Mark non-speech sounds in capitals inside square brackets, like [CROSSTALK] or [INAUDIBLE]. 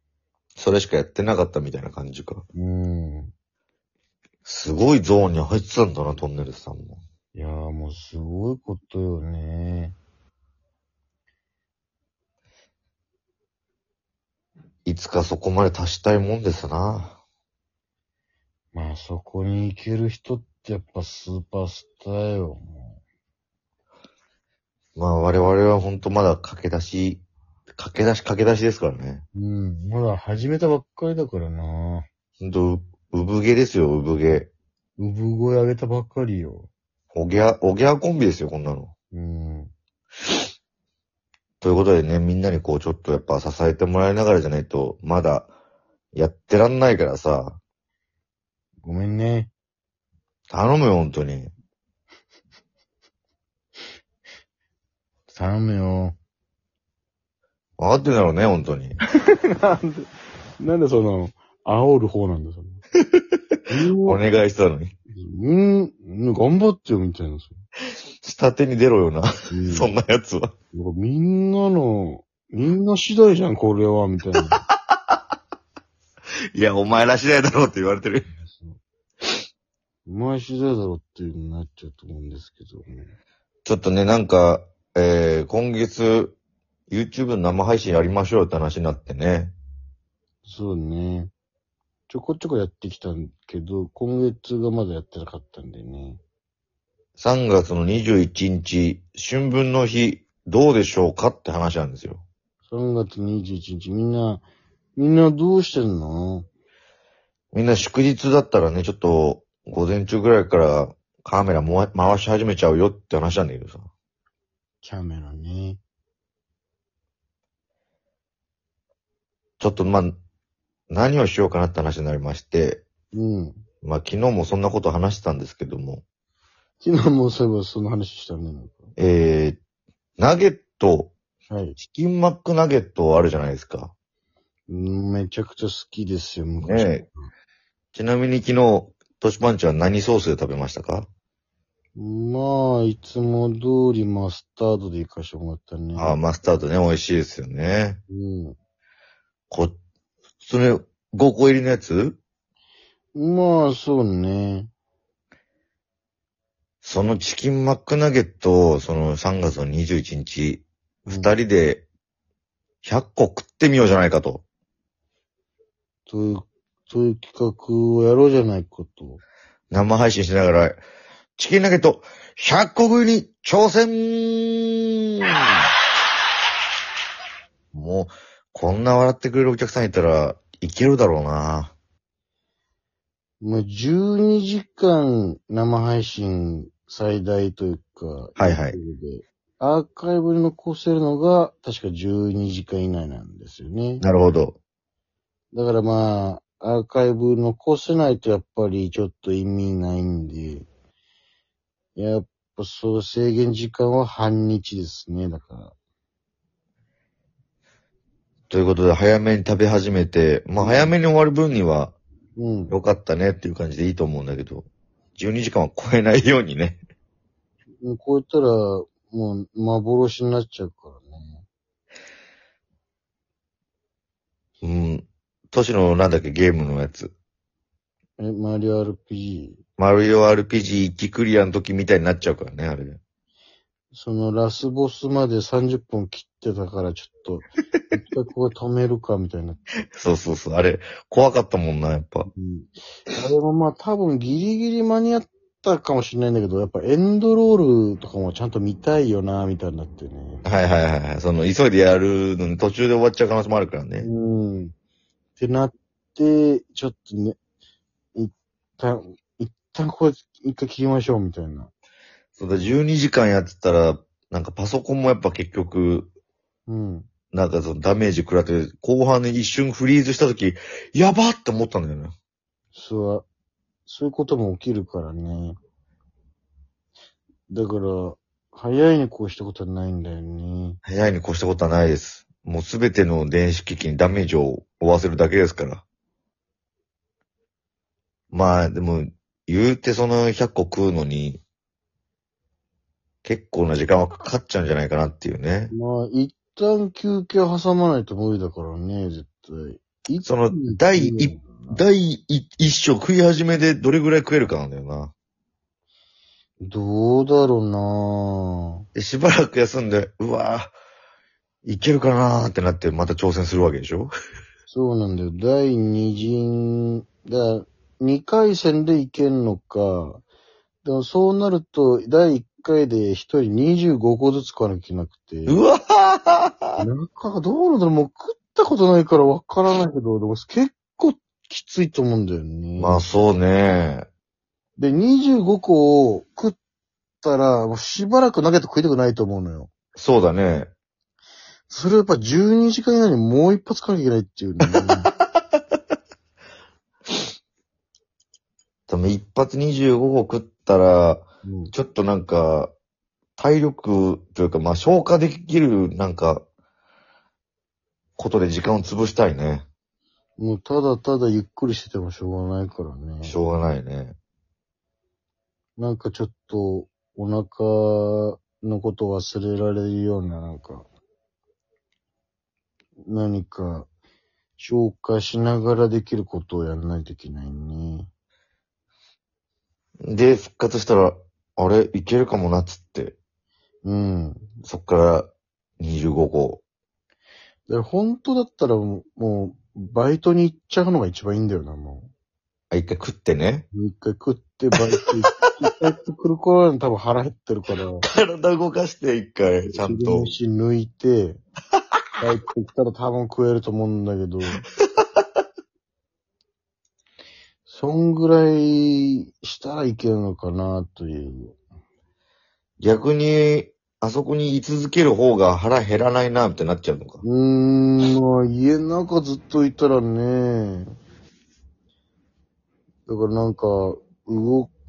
それしかやってなかったみたいな感じか。うん。すごいゾーンに入ってたんだな、トンネルズさんも。いやー、もうすごいことよね。いつかそこまで達したいもんですな。まあ、そこに行ける人ってやっぱスーパースターよ、もまあ、我々は本当まだ駆け出し、駆け出し駆け出しですからね。う。うん。まだ始めたばっかりだからな。本当う、産毛ですよ、産毛。産声上げたばっかりよ。おぎゃ、おぎゃコンビですよ、こんなの。うん。ということでね、みんなにこう、ちょっとやっぱ支えてもらいながらじゃないと、まだ、やってらんないからさ、ごめんね。頼むよ、本当に。頼むよ。分かってんだろうね、本当に。 [LAUGHS] なんで、なんでその、煽る方なんだ、そ [LAUGHS] れ。お願いしたのに。うん、うん、頑張ってよ、みたいな。そ下手に出ろよな、ううん [LAUGHS] そんなやつは。なんかみんなの、みんな次第じゃん、これは、みたいな。 [LAUGHS] いや、お前ら次第だろうって言われてる。お前次第だろっていうのになっちゃうと思うんですけどね。ちょっとね、なんか、えー、今月、YouTube の生配信やりましょうよって話になってね。そうね。ちょこちょこやってきたんけど、今月がまだやってなかったんでね。 3月の21日、春分の日、どうでしょうかって話なんですよ。 3月21日、みんな、みんなどうしてんのみんな祝日だったらね、ちょっと、午前中ぐらいからカメラもわ回し始めちゃうよって話なんだけどさ。キャメラね。ちょっとまあ、何をしようかなって話になりまして、うん。まあ昨日もそんなこと話してたんですけども、昨日もそういえばその話したね。なんかえー、ナゲットはい。チキンマックナゲットあるじゃないですか。めちゃくちゃ好きですよ、昔。ねえ。ちなみに昨日、トシパンチは何ソースで食べましたかまあ、いつも通りマスタードで行かしてもらったね。ああ、マスタードね、美味しいですよね。うん。こ、それ、5個入りのやつまあ、そうね。そのチキンマックナゲットを、その3月の21日、うん二人で100個食ってみようじゃないかと。という、という企画をやろうじゃないかと。生配信しながら、チキンナゲット100個食いに挑戦もう、こんな笑ってくれるお客さんいたら、いけるだろうな。まあ、12時間生配信最大というか、はいはいとうことで。アーカイブに残せるのが、確か12時間以内なんですよね。なるほど。だからまあ、アーカイブ残せないとやっぱりちょっと意味ないんで、やっぱそう制限時間は半日ですね、だから。ということで、早めに食べ始めて、まあ早めに終わる分には、うん。良かったねっていう感じでいいと思うんだけど、12時間は超えないようにね。 [LAUGHS] もう超えたら、もう幻になっちゃうからね。うん。都市のなんだっけ、ゲームのやつ。え、マリオ RPG。マリオ RPG 一気クリアの時みたいになっちゃうからね、あれ。そのラスボスまで30分切ってたからちょっと、一回ここで止めるかみたいになって。そうそうそう。あれ、怖かったもんな、やっぱ。うん。あれもまあ多分ギリギリ間に合ったかもしれないんだけど、やっぱエンドロールとかもちゃんと見たいよな、みたいになってね。はいはいはいはい。その、急いでやるのに途中で終わっちゃう可能性もあるからね。うん。ってなって、ちょっとね、一旦、一旦ここで一回切りましょう、みたいな。そうだ、12時間やってたら、なんかパソコンもやっぱ結局、うん。なんかそのダメージ食らって、後半に一瞬フリーズした時、やばって思ったんだよね。そう、そういうことも起きるからね。だから、早いにこうしたことはないんだよね。早いに越したことはないです。もうすべての電子機器にダメージを負わせるだけですから。まあ、でも、言うてその100個食うのに、結構な時間はかかっちゃうんじゃないかなっていうね。まあ、一旦休憩挟まないと無理だからね、絶対。その一気に第一第一章食い始めでどれぐらい食えるかなんだよな。どうだろうなで、しばらく休んで、うわぁ、いけるかなーってなってまた挑戦するわけでしょそうなんだよ。第二陣、だ、二回戦でいけんのか。でもそうなると、第一回で一人25個ずつ食わなきゃいけなくて。うわぁなんか、どうなんだろう、もう食ったことないからわからないけど、でも結構きついと思うんだよね。まあそうね。で、25個を食ったら、もうしばらく投げて食いたくないと思うのよ。そうだね。それはやっぱ12時間以内にもう一発食わなきゃいけないっていうね。多分一発25個食ったら、うんちょっとなんか、体力というか、まあ消化できる、なんか、ことで時間を潰したいね。もうただただゆっくりしててもしょうがないからね。しょうがないね。なんかちょっと、お腹のこと忘れられるような、なんか、何か、消化しながらできることをやらないといけないね。で、復活したら、あれ、いけるかもなっつって、うん。そっから25個。で本当だったらもう、もうバイトに行っちゃうのが一番いいんだよな、もあ、一回食ってね。う。一回食って、バイト行って、帰ってくる頃に多分腹減ってるから、体動かして一回、ちゃん昼と。飯抜いて、 [LAUGHS] 帰ってきたら多分食えると思うんだけど。そんぐらいしたらいけるのかなという。逆に、あそこに居続ける方が腹減らないな、ってなっちゃうのか。うーん、まあ家の中ずっといたらね。だからなんか、動、